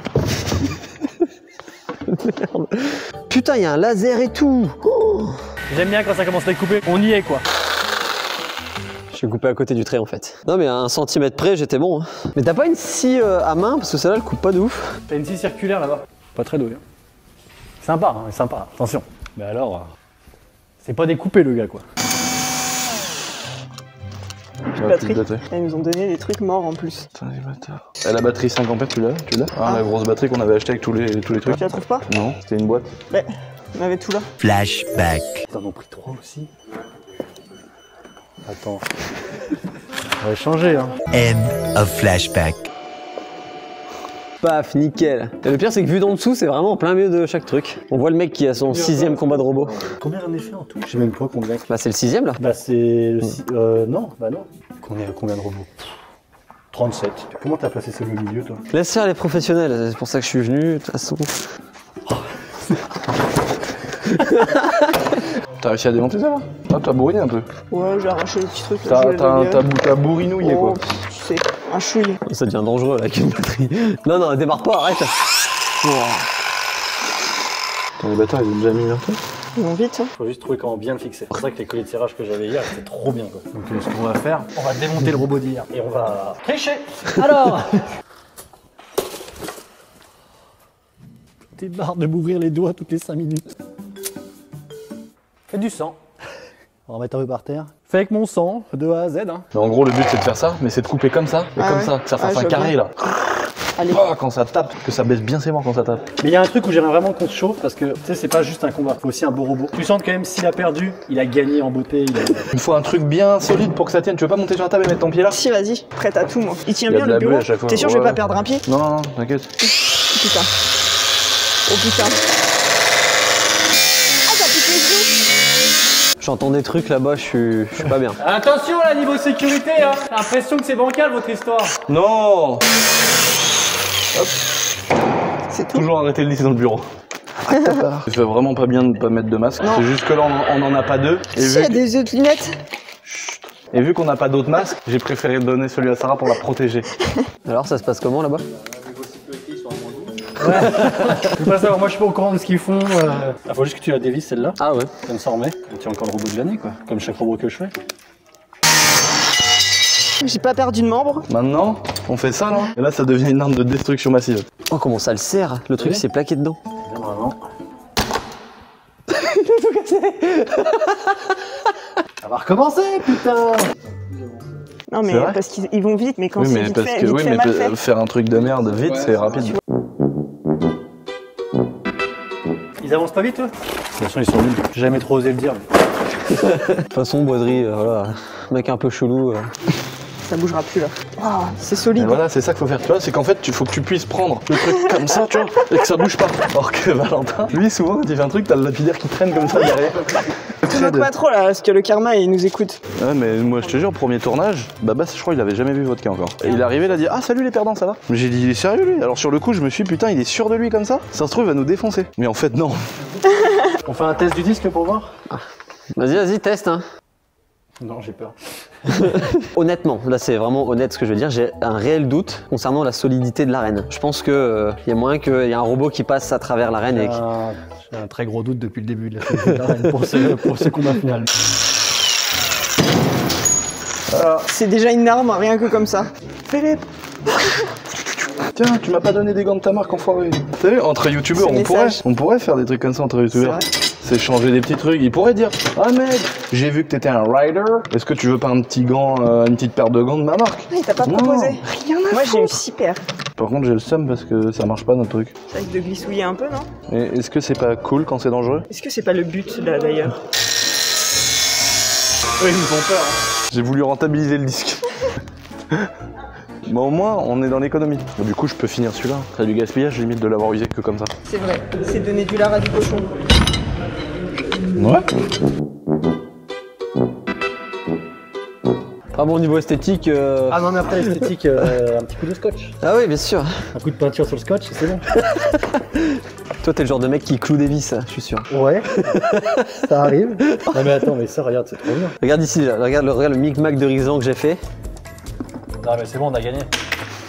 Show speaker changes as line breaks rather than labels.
Putain, il y a un laser et tout.
J'aime bien quand ça commence à découper. On y est quoi.
Je suis coupé à côté du trait en fait. Non mais à un centimètre près j'étais bon. hein. Mais t'as pas une scie euh, à main? Parce que celle-là elle coupe pas de ouf.
T'as une scie circulaire là-bas. Pas très doué. hein. Sympa, hein, sympa. Attention. Mais alors, euh, c'est pas découpé le gars quoi.
Ah,
batterie. Ils nous ont donné des trucs morts en plus.
Putain, les bâtards. Et la batterie 5 ampères, tu l'as? Tu l'as? Ah, la grosse batterie qu'on avait achetée avec tous les, tous les trucs
Tu la trouves pas?
Non, c'était une boîte.
Ouais, on avait tout là.
Flashback.
Ils en ont pris trois aussi. Attends. On va changer hein.
End of flashback.
Paf, nickel. Et le pire c'est que vu d'en dessous c'est vraiment en plein milieu de chaque truc. On voit le mec qui a son sixième combat de robot.
Combien ai fait en tout Je sais même pas combien.
Bah c'est le sixième là.
Bah c'est le six- euh, non, bah non. Combien, combien de robots 37. Comment t'as placé celui au milieu toi
Laisse faire les professionnels, c'est pour ça que je suis venu de toute façon.
T'as réussi à démonter ça là Ah, t'as bourriné un peu.
Ouais, j'ai arraché les petits trucs. là,
T'as t'as-
le
t'as bourrinouillé
Oh,
quoi.
pff, Tu sais, un chouille.
Ça devient dangereux là avec une batterie. Non non, démarre pas, arrête.
Attends, les bâtards ils ont déjà mis leur truc.
Ils vont vite. Hein.
Faut juste trouver comment bien le fixer. C'est vrai que les colliers de tirage que j'avais hier, c'était trop bien quoi. Donc euh, ce qu'on va faire, on va démonter le robot d'hier et on va tricher. Alors T'es barre de m'ouvrir les doigts toutes les 5 minutes. Fais du sang. On va mettre un peu par terre. Fais avec mon sang, de A à Z. Hein.
Mais en gros, le but c'est de faire ça, mais c'est de couper comme ça, et
Ah
comme
ouais
ça, que ça fasse
Ah,
un
je vois
carré
bien.
là.
Allez.
Oh, quand ça tape, que ça baisse bien ses morts quand ça tape.
Mais il y a un truc où j'aimerais vraiment qu'on se chauffe parce que tu sais, c'est pas juste un combat, faut aussi un beau robot. Tu sens quand même s'il a perdu, il a gagné en beauté. Il a...
Il faut un truc bien solide pour que ça tienne. Tu veux pas monter sur la table et mettre ton pied là?
Si, vas-y, prête à tout, moi. Il tient
Il
bien le bureau. T'es sûr, je vais
Ouais.
pas perdre un pied?
Non, non, non, t'inquiète.
Putain. Oh putain.
J'entends des trucs là-bas, je suis je suis pas bien.
Attention là, niveau sécurité, hein. J'ai l'impression que c'est bancal votre histoire.
Non
C'est tout.
Toujours arrêter le lycée dans le bureau. Ça fait vraiment pas bien de pas mettre de masque.
Non.
C'est juste que là, on, on en a pas deux. Et
Si, il y a des autres lunettes.
et vu qu'on n'a pas d'autres masques, j'ai préféré donner celui à Sarah pour la protéger.
Alors ça se passe comment là-bas?
Je veux pas savoir, moi je suis pas au courant de ce qu'ils font. Euh... Ah, faut juste que tu la dévisses celle-là,
Ah ouais.
comme ça on met. Et tu as encore le robot de l'année quoi, comme chaque robot que je fais.
J'ai pas perdu de membre.
Maintenant, on fait ça là. Et là, ça devient une arme de destruction massive.
Oh comment ça le serre Le truc
Oui.
s'est plaqué dedans.
Bien vraiment. Ça va recommencer, putain
Non, mais parce qu'ils ils vont vite, mais quand
oui,
c'est vite
parce
fait,
que
vite
oui,
fait,
mais
mal
pe-
fait.
faire un truc de merde vite, c'est rapide.
Ils avancent pas vite, eux? De toute façon, ils sont nuls. J'ai jamais trop osé le dire.
De toute façon, boiserie, euh, voilà. Mec un peu chelou. euh.
Ça bougera plus là. Ah, c'est
Et
solide.
voilà, c'est ça qu'il faut faire, tu vois, c'est qu'en fait, il faut que tu puisses prendre le truc comme ça, tu vois, et que ça bouge pas. Alors que Valentin, lui, souvent, quand il fait un truc, t'as le lapidaire qui traîne comme ça derrière.
Pas trop là, parce que le karma il nous écoute.
Ouais, mais moi je te jure, premier tournage, Babas, je crois, il avait jamais vu vodka encore. Et il est arrivé, il a dit Ah, salut les perdants, ça va? J'ai dit Il est sérieux lui? Alors sur le coup, je me suis dit, Putain, il est sûr de lui comme ça? Ça se trouve, il va nous défoncer. Mais en fait, non.
On fait un test du disque pour voir?
Vas-y, vas-y, teste. Hein.
Non, j'ai peur.
Honnêtement, là c'est vraiment honnête ce que je veux dire, j'ai un réel doute concernant la solidité de l'arène. Je pense que euh, y a moyen qu'il y ait un robot qui passe à travers l'arène et
J'ai
qui-
un, j'ai un très gros doute depuis le début de la finale de l'arène pour ce, pour ce combat final.
C'est déjà une arme, rien que comme ça.
Philippe Tiens, tu m'as pas donné des gants de ta marque, enfoiré. T'as vu, entre youtubeurs, on pourrait, on pourrait faire des trucs comme ça entre youtubeurs. C'est changer des petits trucs. Ils pourraient dire Ah mec, j'ai vu que t'étais un rider. Est-ce que tu veux pas un petit gant, euh, une petite paire de gants de ma marque
il t'a pas
Non.
proposé Rien à Moi j'ai eu six paires.
Par contre, j'ai le seum parce que ça marche pas notre truc.
Ça risque de glissouiller un peu, non?
Et est-ce que c'est pas cool quand c'est dangereux?
Est-ce que c'est pas le but là d'ailleurs?
Oui, ils nous font peur. hein.
J'ai voulu rentabiliser le disque. Bah au moins, on est dans l'économie. Du coup, je peux finir celui-là. C'est du gaspillage limite de l'avoir usé que comme ça.
C'est vrai, c'est donner du lard à du cochon.
Ouais.
Ah bon, au niveau esthétique. euh,
Ah non, mais après l'esthétique, euh, un petit coup de scotch.
Ah oui, bien sûr.
Un coup de peinture sur le scotch, c'est bon.
Toi, t'es le genre de mec qui cloue des vis, je suis sûr.
Ouais, ça arrive. Non mais attends, mais ça, regarde, c'est trop bien.
Regarde ici, là, regarde, le- regarde le micmac de Rizan que j'ai fait.
Non mais c'est bon, on a gagné.